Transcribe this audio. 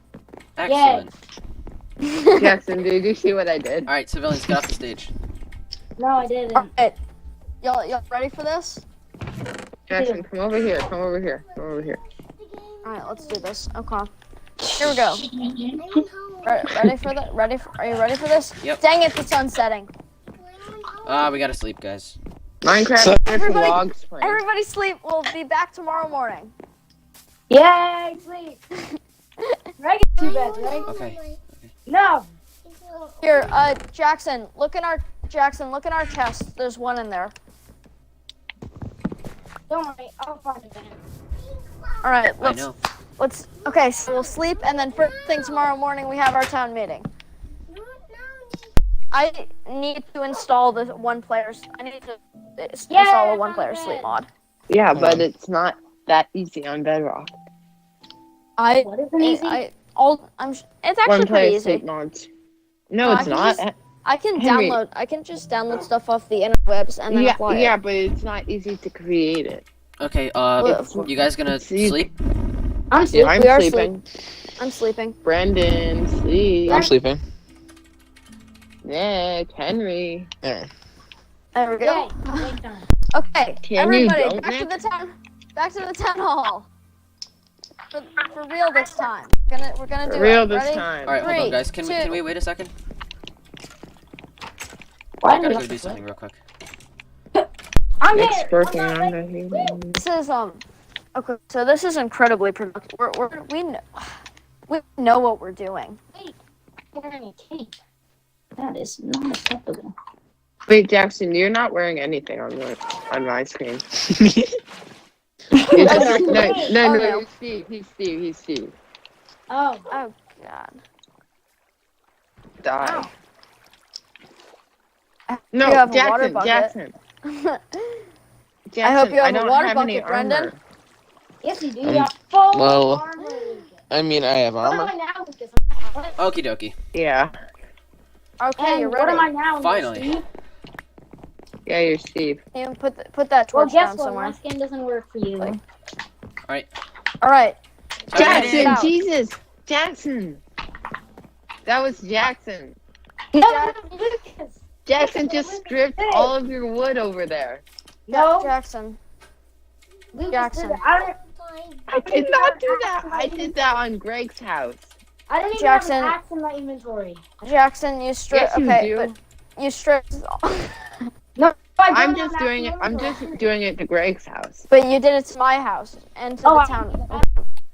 Excellent. Jackson, did you see what I did? All right, civilians, get off the stage. No, I didn't. Alright. Y'all, y'all ready for this? Jackson, come over here. Come over here. Come over here. Alright, let's do this. Okay. Here we go. Re- ready for the ready for, are you ready for this? Yep. Dang it, the sun's setting. Ah, we gotta sleep, guys. Minecraft So- there's Everybody- log springs. Everybody sleep. We'll be back tomorrow morning. Yay, sleep. Right two beds, right? Okay. No. Here, uh Jackson, look in our Jackson, look in our chest. There's one in there. Don't worry, I'll find a bed. Alright, I let's know. let's okay, so we'll sleep and then first thing tomorrow morning we have our town meeting. I need to install the one player's I need to uh, s- Yay, install a one player I'm sleep in. mod. Yeah, but it's not that easy on Bedrock. I What is I, I all I'm sh- it's actually One pretty player easy. sleep mods. No, Uh, I it's can not. just- I can Henry. download. I can just download stuff off the interwebs and then yeah, apply yeah, it. but it's not easy to create it. Okay, uh, Well, you guys gonna Oh. See- sleep? I'm sleep- I'm we are sleeping. I'm sleeping. Brendan, sleep. I'm sleeping. Nick, Henry. There. There we go. Wake up. Okay, Can you everybody, don't, back to Nick? the town. Back to the town hall. For, for real this time. Gonna we're gonna do Real it. this Ready? time. All right, hold Three, on, guys. Can we two- can we wait a second? I Why gotta go did do you- something real quick. I'm here. Nick's working I'm not on ready. it. This is um. Okay, so this is incredibly productive. We're, we're we know, we know what we're doing. wearing a cape. That is not acceptable. Wait, Jackson, you're not wearing anything on the on my screen. That's no, no, great. no, Oh, no, no. he's Steve. He's Steve. He's Steve. Oh, Oh God. Die. Oh. You No, have a water Jackson, bucket. Jackson, you have Jackson. a don't water have any bucket, Brendan. armor. yes, you do. Um, You got full well, armor. I mean, I have What am armor. I now with this? I'm not- Okie dokie. Yeah, okay, And you're what ready. am I now? Finally. Steve? yeah, you're Steve. You put th- put that Well, torch guess down what? My somewhere. skin doesn't work for you. Like- All right. All right. Time Jack, to- sit Jackson, down. Jesus, Jackson. That was Jackson. No, Lucas. Jackson just stripped all of your wood over there. No, Jackson. Lucas Jackson. Did it. I don't. I did not do that. I did that on Greg's house. I don't even Jackson. have an axe in my inventory. Jackson, you stripped. Yes, you okay, do. but you stripped. I don't I'm have just an axe doing in it. my I'm inventory. just doing it to Greg's house. But you did it to my house and to Oh, the I- town.